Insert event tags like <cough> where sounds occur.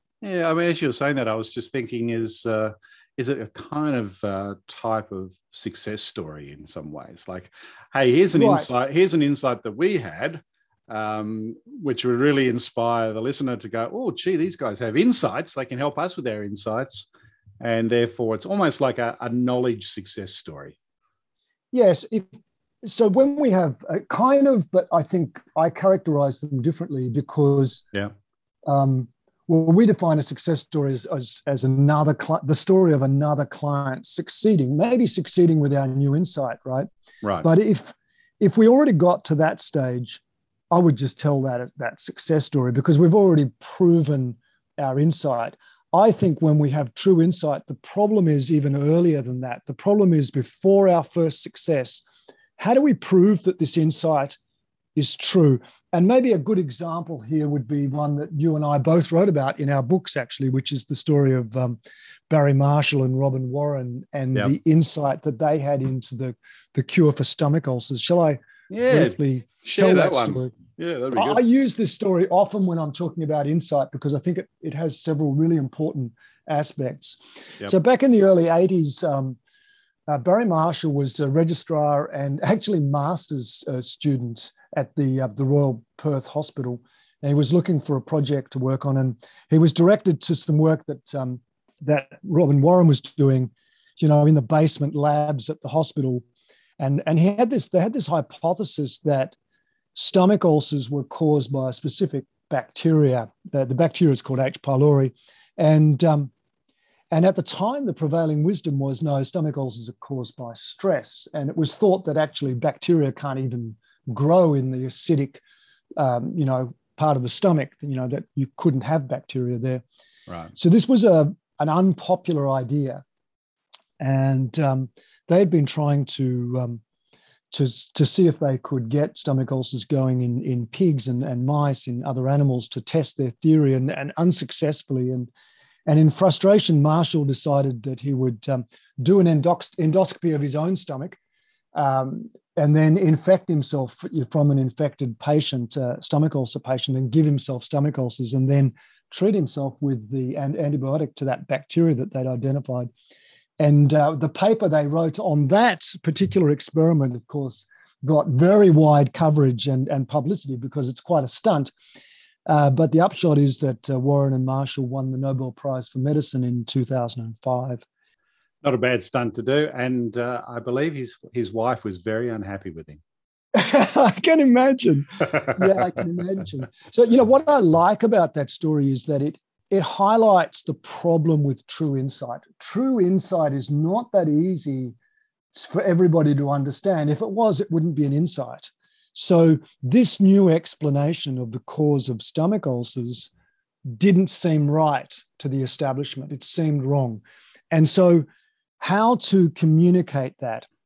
Yeah, I mean, as you were saying that, I was just thinking: is uh, is it a kind of uh, type of success story in some ways? Like, hey, here's an right. insight. Here's an insight that we had, um, which would really inspire the listener to go, "Oh, gee, these guys have insights. They can help us with their insights." And therefore, it's almost like a, a knowledge success story. Yes, if, so when we have a kind of, but I think I characterize them differently because yeah. Um, well, we define a success story as, as, as another cli- the story of another client succeeding, maybe succeeding with our new insight, right? Right. But if if we already got to that stage, I would just tell that that success story because we've already proven our insight. I think when we have true insight, the problem is even earlier than that. The problem is before our first success. How do we prove that this insight is true. And maybe a good example here would be one that you and I both wrote about in our books, actually, which is the story of um, Barry Marshall and Robin Warren and yep. the insight that they had into the, the cure for stomach ulcers. Shall I yeah, briefly share that, that one? Story? Yeah, that'd be good. I use this story often when I'm talking about insight because I think it, it has several really important aspects. Yep. So back in the early 80s, um, uh, Barry Marshall was a registrar and <laughs> actually master's uh, student at the uh, the Royal Perth Hospital. And he was looking for a project to work on, and he was directed to some work that um, that Robin Warren was doing, you know, in the basement labs at the hospital, and and he had this they had this hypothesis that stomach ulcers were caused by a specific bacteria. The, the bacteria is called H. pylori, and um, and at the time, the prevailing wisdom was no, stomach ulcers are caused by stress. And it was thought that actually bacteria can't even grow in the acidic, um, you know, part of the stomach, you know, that you couldn't have bacteria there. Right. So this was a, an unpopular idea. And um, they had been trying to, um, to, to see if they could get stomach ulcers going in, in pigs and, and mice, in other animals to test their theory and, and unsuccessfully. And and in frustration, Marshall decided that he would um, do an endoscopy of his own stomach um, and then infect himself from an infected patient, uh, stomach ulcer patient, and give himself stomach ulcers and then treat himself with the antibiotic to that bacteria that they'd identified. And uh, the paper they wrote on that particular experiment, of course, got very wide coverage and, and publicity because it's quite a stunt. Uh, but the upshot is that uh, Warren and Marshall won the Nobel Prize for Medicine in 2005. Not a bad stunt to do, and uh, I believe his his wife was very unhappy with him. <laughs> I can imagine. Yeah, I can <laughs> imagine. So you know what I like about that story is that it it highlights the problem with true insight. True insight is not that easy for everybody to understand. If it was, it wouldn't be an insight. So, this new explanation of the cause of stomach ulcers didn't seem right to the establishment. It seemed wrong. And so, how to communicate that?